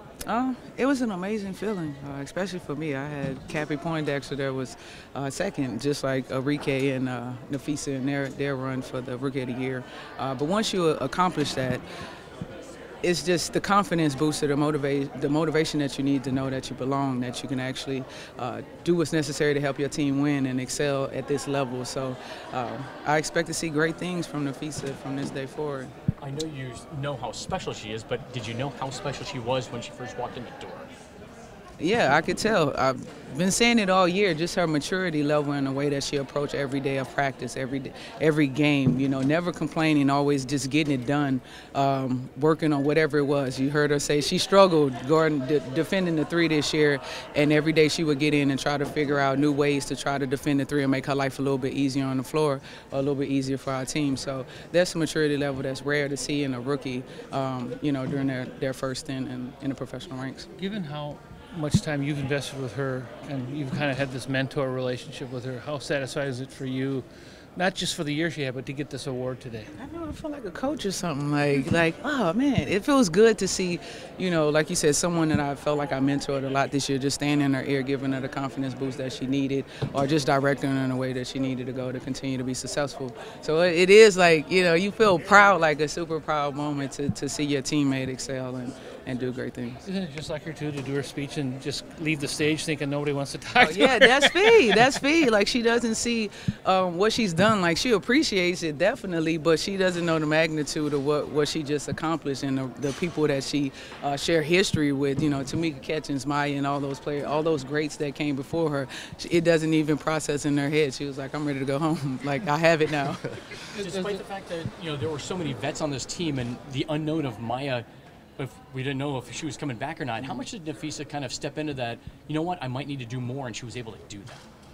Uh, it was an amazing feeling, uh, especially for me. I had Cappie Pondexter there was uh, second, just like Arike and uh, Napheesa in their, their run for the Rookie of the Year. Uh, but once you accomplish that, it's just the confidence booster, the motivate, the motivation that you need to know that you belong, that you can actually uh, do what's necessary to help your team win and excel at this level. So uh, I expect to see great things from Napheesa from this day forward. I know you know how special she is, but did you know how special she was when she first walked in the door? Yeah, I could tell. I've been saying it all year, just her maturity level and the way that she approached every day of practice, every day, every game. You know, never complaining, always just getting it done, um, working on whatever it was. You heard her say she struggled guarding, de defending the three this year, and every day she would get in and try to figure out new ways to try to defend the three and make her life a little bit easier on the floor, a little bit easier for our team. So that's a maturity level that's rare to see in a rookie, um, you know, during their, their first stint in, in the professional ranks. Given how much time you've invested with her and you've kind of had this mentor relationship with her. How satisfied is it for you, not just for the year she had, but to get this award today? I know I feel like a coach or something. Like, mm-hmm. like, oh man, it feels good to see, you know, like you said, someone that I felt like I mentored a lot this year, just standing in her ear, giving her the confidence boost that she needed, or just directing her in a way that she needed to go to continue to be successful. So uh, it is like, you know, you feel proud, like a super proud moment to, to see your teammate excel and and do great things. Isn't it just like her too to do her speech and just leave the stage thinking nobody wants to talk oh, to yeah, her? that's Fee. That's Fee. Like she doesn't see um, what she's done. Like she appreciates it definitely, but she doesn't know the magnitude of what, what she just accomplished and the, the people that she uh, share history with. You know, Tamika Catchings, Maya, and all those players, all those greats that came before her. It doesn't even process in her head. She was like, "I'm ready to go home. like I have it now." Despite the fact that you know there were so many vets on this team and the unknown of Maya if we didn't know if she was coming back or not. How much did Napheesa kind of step into that? You know what? I might need to do more, and she was able to do that.